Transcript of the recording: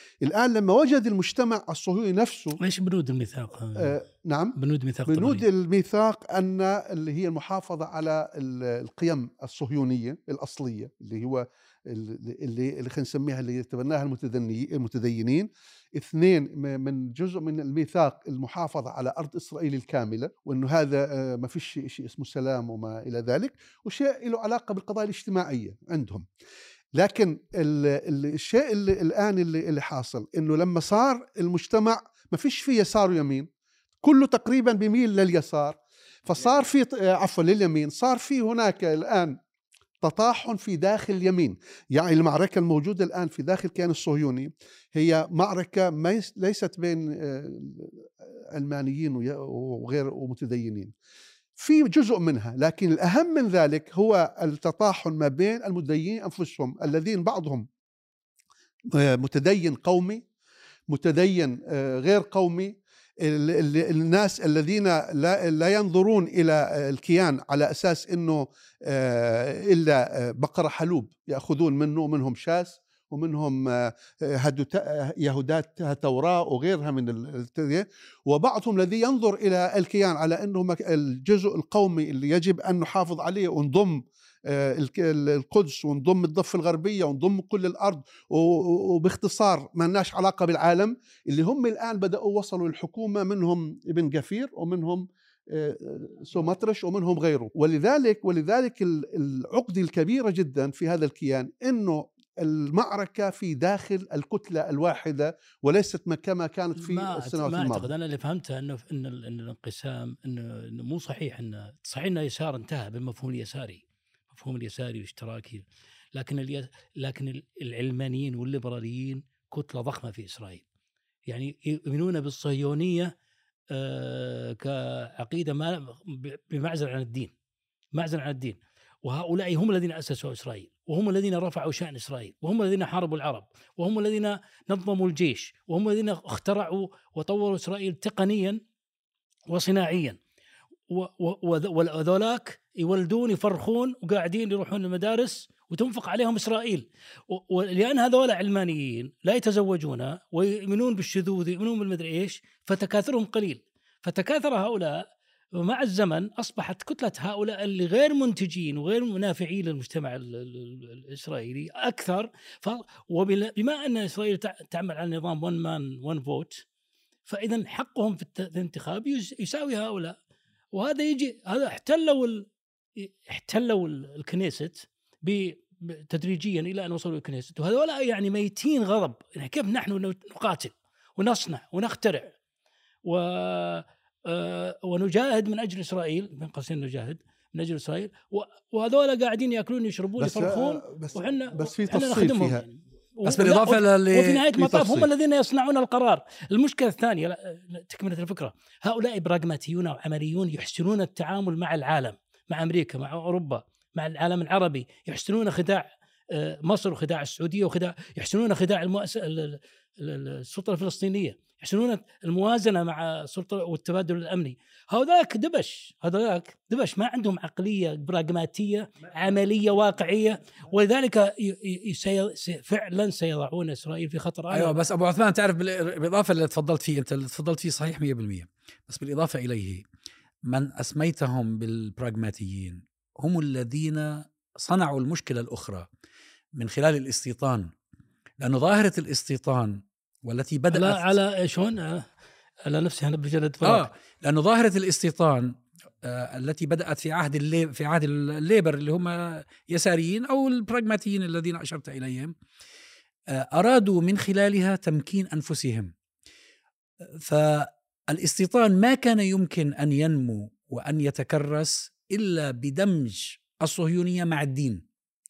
الآن لما وجد المجتمع الصهيوني نفسه إيش بنود الميثاق؟ آه نعم. بنود ميثاق بنود الميثاق أن اللي هي المحافظة على القيم الصهيونية الأصلية اللي هو اللي اللي خلينا نسميها اللي يتبناها المتدينين. اثنين من جزء من الميثاق المحافظة على أرض إسرائيل الكاملة وأنه هذا آه، ما فيش شيء اسمه سلام وما إلى ذلك وشيء له علاقة بالقضايا الاجتماعية عندهم. لكن الشيء اللي الآن اللي, اللي حاصل أنه لما صار المجتمع ما فيش فيه يسار ويمين كله تقريبا بيميل لليسار فصار في عفوا لليمين صار في هناك الآن تطاحن في داخل اليمين. يعني المعركة الموجودة الآن في داخل الكيان الصهيوني هي معركة ليست بين آه، علمانيين وغير ومتدينين. في جزء منها لكن الأهم من ذلك هو التطاحن ما بين المتدينين أنفسهم الذين بعضهم آه، متدين قومي متدين آه، غير قومي الناس الذين لا, لا ينظرون إلى الكيان على أساس إنه آه، إلا بقرة حلوب يأخذون منه ومنهم شاس. ومنهم آه، يهودات توراة وغيرها من وبعضهم الذي ينظر إلى الكيان على أنه الجزء القومي اللي يجب أن نحافظ عليه ونضم آه، القدس ونضم الضفة الغربية ونضم كل الأرض وباختصار ما لناش علاقة بالعالم اللي هم الآن بدأوا وصلوا الحكومة منهم ابن قفير ومنهم آه، سومطرش ومنهم غيره. ولذلك ولذلك العقده الكبيرة جدا في هذا الكيان إنه المعركة في داخل الكتلة الواحدة وليست كما كانت في ما السنوات ما أعتقد. أنا اللي فهمته أنه إن الانقسام إنه مو صحيح إنه صحيح إنه يسار انتهى بالمفهوم اليساري. المفهوم اليساري والاشتراكي لكن الي... لكن العلمانيين والليبراليين كتلة ضخمة في إسرائيل. يعني يؤمنون بالصهيونية آه كعقيدة ما بمعزل عن الدين. معزل عن الدين. وهؤلاء هم الذين أسسوا إسرائيل وهم الذين رفعوا شأن إسرائيل وهم الذين حاربوا العرب وهم الذين نظموا الجيش وهم الذين اخترعوا وطوروا إسرائيل تقنيا وصناعيا. وذولاك يولدون يفرخون وقاعدين يروحون المدارس وتنفق عليهم إسرائيل. ولان هذول علمانيين لا يتزوجون ويؤمنون بالشذوذ ويؤمنون بالمدري إيش فتكاثرهم قليل. فتكاثر هؤلاء ومع الزمن أصبحت كتلة هؤلاء اللي غير منتجين وغير منافعين للمجتمع الإسرائيلي أكثر. وبما أن إسرائيل تعمل على نظام ون مان ون فوت فاذا حقهم في الانتخاب يساوي هؤلاء. وهذا يجي هذا احتلوا ال... احتلوا الكنيست تدريجيا إلى أن وصلوا الكنيست. وهذول يعني ميتين غضب. يعني كيف نحن نقاتل ونصنع ونخترع؟ و ونجاهد من أجل إسرائيل بين قوسين نجاهد من أجل إسرائيل وهذول قاعدين يأكلون يشربون يفرخون آه، بس وحنا بس في تفصيل فيها. يعني. بس بالإضافة لل وفي نهاية المطاف هم الذين يصنعون القرار. المشكلة الثانية تكملة الفكرة. هؤلاء براغماتيون وعمليون يحسنون التعامل مع العالم مع أمريكا مع أوروبا مع العالم العربي. يحسنون خداع آه، مصر وخداع السعودية وخداع يحسنون خداع المؤسسة السلطة الفلسطينية. يحسنون الموازنة مع السلطة والتبادل الأمني. هذاك دبش هذاك دبش ما عندهم عقلية براغماتية عملية واقعية. ولذلك فعلا سيضعون إسرائيل في خطر أيوه بس أبو عثمان تعرف بال- بالإضافة اللي تفضلت فيه أنت اللي تفضلت فيه صحيح 100% بس بالإضافة إليه من أسميتهم بالبراغماتيين هم الذين صنعوا المشكلة الأخرى من خلال الاستيطان. لأنه ظاهرة الاستيطان والتي بدأت على على شلون؟ آه، على نفسي أنا بجلد آه لأنه ظاهرة الاستيطان آه التي بدأت في عهد اللي في عهد الليبر اللي هم يساريين أو البراغماتيين الذين أشرت إليهم آه أرادوا من خلالها تمكين أنفسهم. فالاستيطان ما كان يمكن أن ينمو وأن يتكرس إلا بدمج الصهيونية مع الدين.